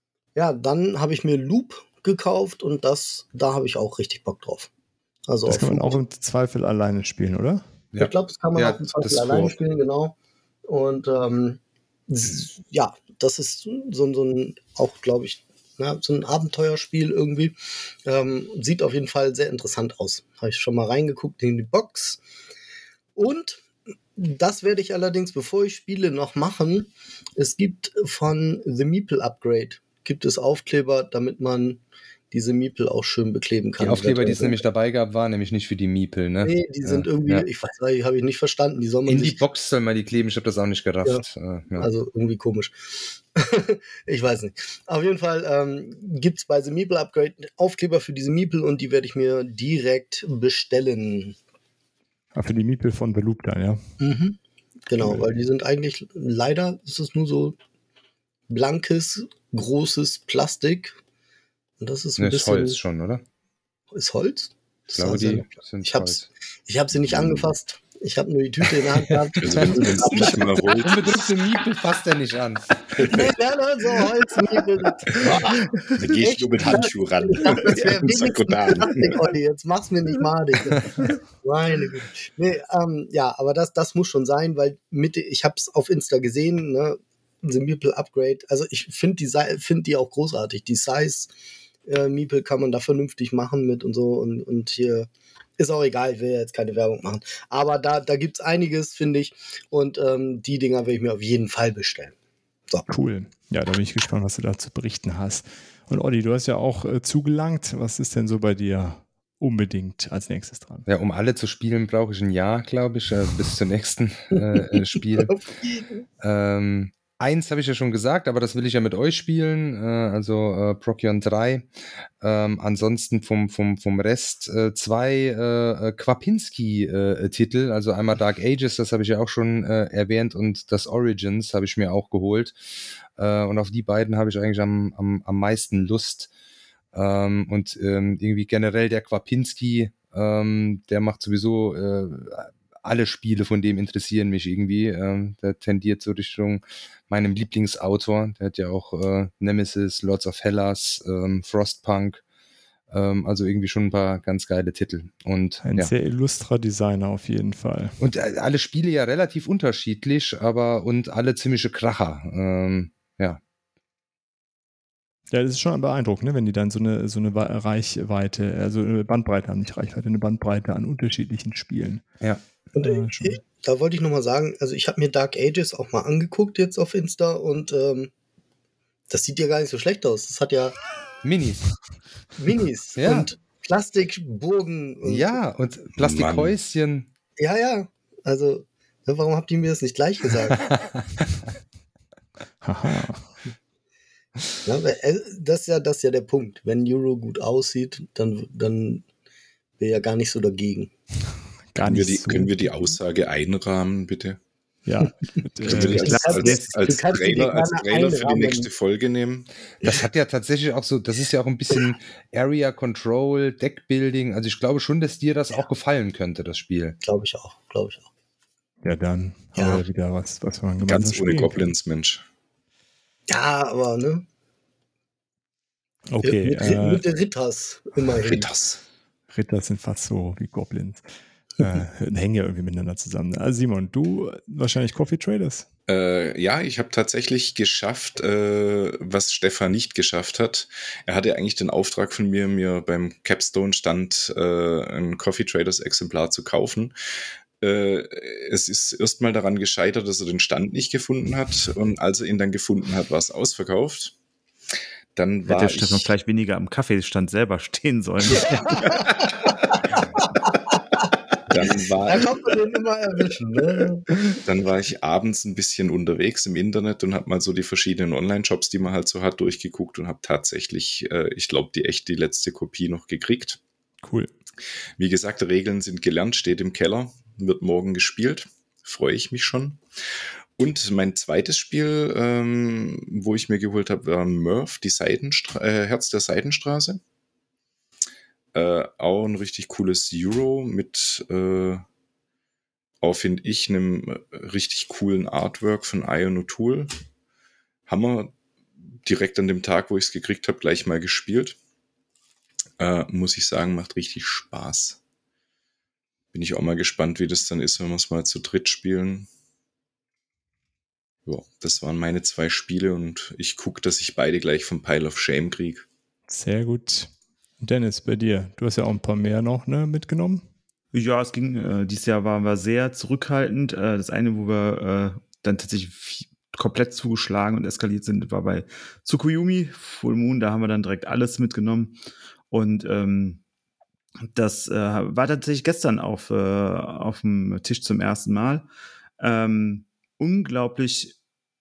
ja, dann habe ich mir Loop gekauft und das, da habe ich auch richtig Bock drauf. Also das kann man auch im Zweifel alleine spielen, oder? Ja. Ich glaube, das kann man ja, auch im Zweifel alleine vor. spielen, genau. Und ähm, ja, das ist so, so ein, auch glaube ich, Ne? So ein Abenteuerspiel irgendwie. Ähm, sieht auf jeden Fall sehr interessant aus. Habe ich schon mal reingeguckt in die Box. Und das werde ich allerdings, bevor ich spiele, noch machen. Es gibt von The Meeple Upgrade gibt es Aufkleber, damit man diese Miepel auch schön bekleben kann. Die Aufkleber, die es nämlich dabei gab, waren nämlich nicht für die Miepel, ne? Nee, die sind irgendwie, ja. ich weiß nicht, habe ich nicht verstanden. Die soll man In die Box soll man die kleben, ich habe das auch nicht gerafft. Ja. Ja. Also irgendwie komisch. ich weiß nicht. Auf jeden Fall ähm, gibt es bei The Meeple Upgrade Aufkleber für diese Miepel und die werde ich mir direkt bestellen. Ah, für die Miepel von The Loop dann, ja? Mhm. Genau, weil die sind eigentlich, leider ist es nur so blankes, großes Plastik und das ist ein ne, bisschen. Ist Holz schon, oder? Ist Holz? Ich glaube, die sind ich hab's, Ich habe sie nicht angefasst. Ich habe nur die Tüte in der Hand gehabt. Also wenn es nicht mehr rollt. Unbedrückte Miepel fasst er nicht an. nee, nein, so Holzmiepel. da gehe ich nur mit Handschuh ran. Das wäre Olli. Jetzt mach's mir nicht madig. Meine Güte. Nee, ähm, ja, aber das, das muss schon sein, weil mit, ich habe es auf Insta gesehen, ne, The Meeple Upgrade. Also ich finde die, find die auch großartig. Die Size äh, Meeple kann man da vernünftig machen mit und so und, und hier ist auch egal, ich will jetzt keine Werbung machen. Aber da, da gibt es einiges, finde ich. Und ähm, die Dinger will ich mir auf jeden Fall bestellen. So. Cool. Ja, da bin ich gespannt, was du da zu berichten hast. Und Olli, du hast ja auch äh, zugelangt. Was ist denn so bei dir unbedingt als nächstes dran. Ja, um alle zu spielen, brauche ich ein Jahr, glaube ich, äh, bis zum nächsten äh, Spiel. ähm, Eins habe ich ja schon gesagt, aber das will ich ja mit euch spielen, äh, also äh, Procyon 3. Ähm, ansonsten vom, vom, vom Rest äh, zwei äh, äh Kwapinski-Titel, äh, also einmal Dark Ages, das habe ich ja auch schon äh, erwähnt, und das Origins habe ich mir auch geholt. Äh, und auf die beiden habe ich eigentlich am, am, am meisten Lust. Ähm, und ähm, irgendwie generell der Kwapinski, ähm, der macht sowieso äh, alle Spiele von dem interessieren mich irgendwie. Ähm, der tendiert so Richtung meinem Lieblingsautor. Der hat ja auch äh, Nemesis, Lords of Hellas, ähm, Frostpunk. Ähm, also irgendwie schon ein paar ganz geile Titel. Und, ein ja. sehr illustrer Designer auf jeden Fall. Und äh, alle Spiele ja relativ unterschiedlich, aber und alle ziemliche Kracher. Ähm, ja. Ja, das ist schon beeindruckend, ne? wenn die dann so eine, so eine Reichweite, also eine Bandbreite haben, nicht Reichweite, eine Bandbreite an unterschiedlichen Spielen. Ja. Und äh, ich, da wollte ich nochmal sagen, also ich habe mir Dark Ages auch mal angeguckt jetzt auf Insta und ähm, das sieht ja gar nicht so schlecht aus. Das hat ja Minis. Minis ja. und Plastikburgen. Und ja, und Plastikhäuschen. Ja, ja. Also, warum habt ihr mir das nicht gleich gesagt? Ja, äh, das ist ja, das ist ja der Punkt. Wenn Euro gut aussieht, dann, dann wäre ja gar nicht so dagegen. Gar können, wir die, so können wir die Aussage einrahmen, bitte? Ja. Die als, als, als Trailer, als Trailer für die nächste Folge nehmen? Das hat ja tatsächlich auch so, das ist ja auch ein bisschen Area Control, Deckbuilding. Also ich glaube schon, dass dir das ja. auch gefallen könnte, das Spiel. Glaube ich auch, glaube ich auch. Ja, dann ja. haben wir wieder was, was man Ganz ohne Goblins, Mensch. Ja, aber ne? Okay. Mit, äh, mit Ritters immerhin. Ritters. Ritter sind fast so wie Goblins. Äh, hängen ja irgendwie miteinander zusammen. Also Simon, du wahrscheinlich Coffee Traders? Äh, ja, ich habe tatsächlich geschafft, äh, was Stefan nicht geschafft hat. Er hatte eigentlich den Auftrag von mir, mir beim Capstone-Stand äh, ein Coffee Traders Exemplar zu kaufen. Äh, es ist erstmal daran gescheitert, dass er den Stand nicht gefunden hat. Und als er ihn dann gefunden hat, war es ausverkauft. Dann war Hätte Stefan vielleicht weniger am Kaffeestand selber stehen sollen. dann war, da kommt man den immer erwischen. Ne? Dann war ich abends ein bisschen unterwegs im Internet und habe mal so die verschiedenen Online-Shops, die man halt so hat, durchgeguckt und habe tatsächlich, äh, ich glaube, die echt die letzte Kopie noch gekriegt. Cool. Wie gesagt, Regeln sind gelernt, steht im Keller, wird morgen gespielt. Freue ich mich schon. Und mein zweites Spiel, ähm, wo ich mir geholt habe, war Murph, die Seidenstra äh, Herz der Seidenstraße. Äh, auch ein richtig cooles Euro mit, äh, auch finde ich, einem richtig coolen Artwork von Ion O'Toole. Haben wir direkt an dem Tag, wo ich es gekriegt habe, gleich mal gespielt. Äh, muss ich sagen, macht richtig Spaß. Bin ich auch mal gespannt, wie das dann ist, wenn wir es mal zu dritt spielen ja, das waren meine zwei Spiele und ich gucke, dass ich beide gleich vom Pile of Shame kriege. Sehr gut. Dennis, bei dir, du hast ja auch ein paar mehr noch ne, mitgenommen. Ja, es ging, äh, dieses Jahr waren wir sehr zurückhaltend. Äh, das eine, wo wir äh, dann tatsächlich komplett zugeschlagen und eskaliert sind, war bei Tsukuyomi, Full Moon, da haben wir dann direkt alles mitgenommen. Und ähm, das äh, war tatsächlich gestern auf, äh, auf dem Tisch zum ersten Mal. Ähm, unglaublich